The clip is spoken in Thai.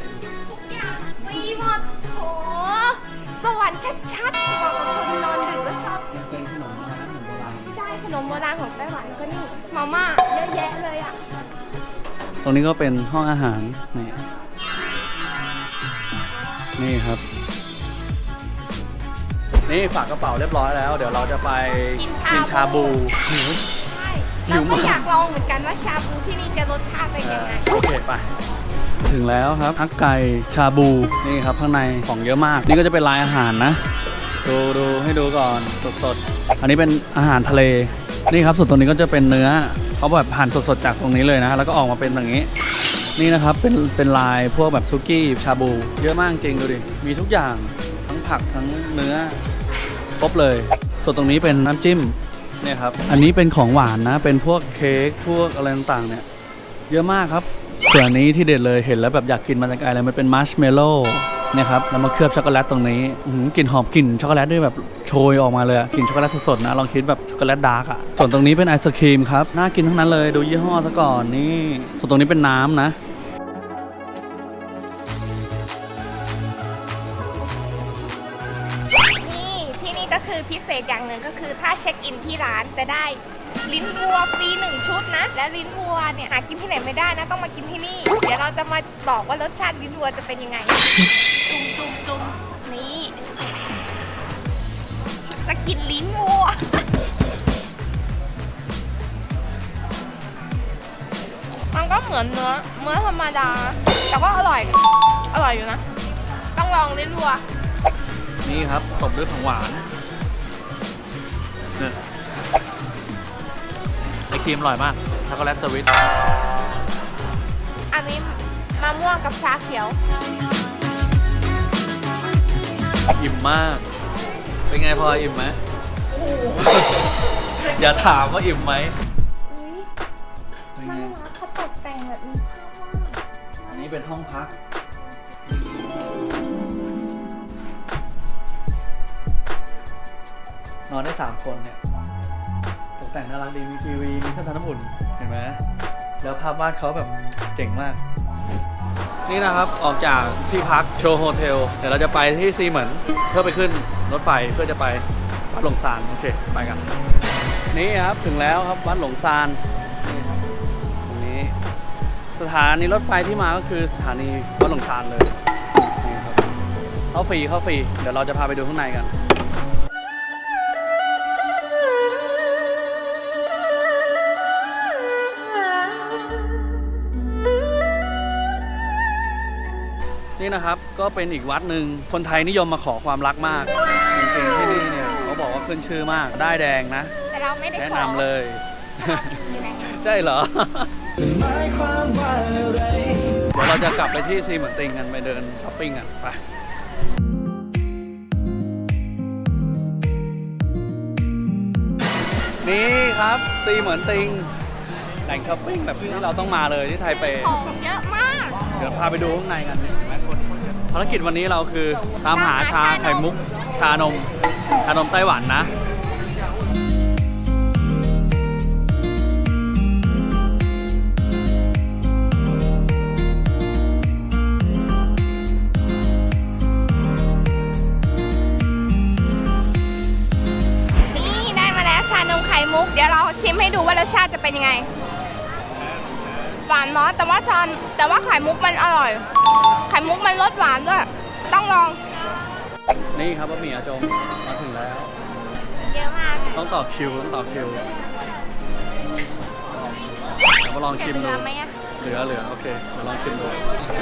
ทุกอย่างฟรีหมดโห สวรรค์ชัดๆบอกกับคนนอนดึกแล้วชอบ เป็นขนมขนมโบราณใช่ขนมโบราณของไต้หวันก็นี่มาม่าเยอะแยะเลยอะ ตรงนี้ก็เป็นห้องอาหารนี่ นี่ครับ นี่ฝากกระเป๋าเรียบร้อยแล้ว เดี๋ยวเราจะไปกินชาบู หิว ใช่หิเราวก็มาก อยากลองเหมือนกันว่าชาบูที่นี่จะรสชาติเป็นยังไง โอเคไป ถึงแล้วครับฮักไก่ชาบูนี่ครับข้างในของเยอะมาก นี่ก็จะเป็นลายอาหารนะ ดูดูให้ดูก่อนสดๆอันนี้เป็นอาหารทะเลนี่ครับส่วนตรงนี้ก็จะเป็นเนื้อเขาแบบหั่นสดๆจากตรงนี้เลยนะ แล้วก็ออกมาเป็นอย่างนี้ นี่นะครับเป็นเป็นลายพวกแบบซุกี้ชาบู เยอะมากจริงดูดิ มีทุกอย่างทั้งผักทั้งเนื้อครบเลย ส่วนตรงนี้เป็นน้ำจิ้มเนี่ยครับ อันนี้เป็นของหวานนะ เป็นพวกเค้กพวกอะไรต่างๆเนี่ย เยอะมากครับ ส่วนนี้ที่เด็ดเลยเห็นแล้วแบบอยากกินมาจากไกลเลยมันเป็นมัชเมลโล่เนี่ยครับแล้วมาเคลือบช็อกโกแลตตรงนี้หือกลิ่นหอมกลิ่นช็อกโกแลตด้วยแบบโชยออกมาเลยกลิ่นช็อกโกแลตสดๆนะลองคิดแบบช็อกโกแลตดาร์กอะส่วนตรงนี้เป็นไอศครีมครับน่ากินทั้งนั้นเลยดูยี่ห้อซะก่อนนี่ส่วนตรงนี้เป็นน้ำนะ พิเศษอย่างหนึ่งก็คือถ้าเช็คอินที่ร้านจะได้ลิ้นวัวฟรีหนึ่งชุดนะ และลิ้นวัวเนี่ยหากินที่ไหนไม่ได้นะต้องมากินที่นี่ เดี๋ยวเราจะมาบอกว่ารสชาติลิ้นวัวจะเป็นยังไง จุ่มจุ่มจุ่มนี่จะกินลิ้นวัวมันก็เหมือนเนื้อเนื้อธรรมดา แต่ก็อร่อยอร่อยอยู่นะ ต้องลองลิ้นวัว นี่ครับตบด้วยของหวาน เนี่ยไอครีมอร่อยมากช็อกโกแลตสวิตอันนี้มะม่วงกับชาเขียว อิ่มมาก เป็นไงพลอยอิ่มไหม อย่าถามว่าอิ่มไหมอุ้ยเป็นน่าไงรักเขาตกแต่งแบบนี้ อันนี้เป็นห้องพัก นอนได้สามคนเนี่ยตกแต่งน่ารักดีมีทีวีมีเครื่องทำน้ำอุ่นเห็นไหมแล้วภาพวาดเขาแบบเจ๋งมาก นี่นะครับออกจากที่พักโชว์โฮเทลเดี๋ยวเราจะไปที่ซีเหมือนเพื่อไปขึ้นรถไฟเพื่อจะไปวัดหลงซานโอเคไปกัน นี่ครับถึงแล้วครับวัดหลงซานนี่ตรงนี้สถานีรถไฟที่มาก็คือสถานีวัดหลงซานเลยนี่ครับเข้าฟรีเข้าฟรีเดี๋ยวเราจะพาไปดูข้างในกัน นี่นะครับก็เป็นอีกวัดหนึ่งคนไทยนิยมมาขอความรักมากจริงๆที่นี่เนี่ยเขาบอกว่าขึ้นชื่อมากได้ายแดงนะ แต่เราไม่ได้แนะขอนำเลยอยู่ไหนใช่เหรอ หมายความว่าอะไร เดี๋ยวเราจะกลับไปที่ซีเหมือนติงกันไปเดินช้อปปิ้งกันไปนี่ครับซีเหมือนติงแหล่งช้อปปิ้งแบบที่เราต้องมาเลยที่ไทเป ของเยอะมาก เดี๋ยวพาไปดูข้างในกันภารกิจวันนี้เราคือตามหาชาไข่มุก ชานม ชานมไต้หวันนะ นี่ได้มาแล้วชานมไข่มุก เดี๋ยวเราชิมให้ดูว่ารสชาติจะเป็นยังไงหวานน้อแต่ว่าชานแต่ว่าไข่มุกมันอร่อย ไข่มุกมันรสหวานด้วย ต้องลอง นี่ครับบะหมี่อาจงมาถึงแล้ว เยอะมากต้องต่อคิวต้องต่อคิวเดี๋รามาลองชิมดูเหลือเหลือโอเคมาลองชิมดู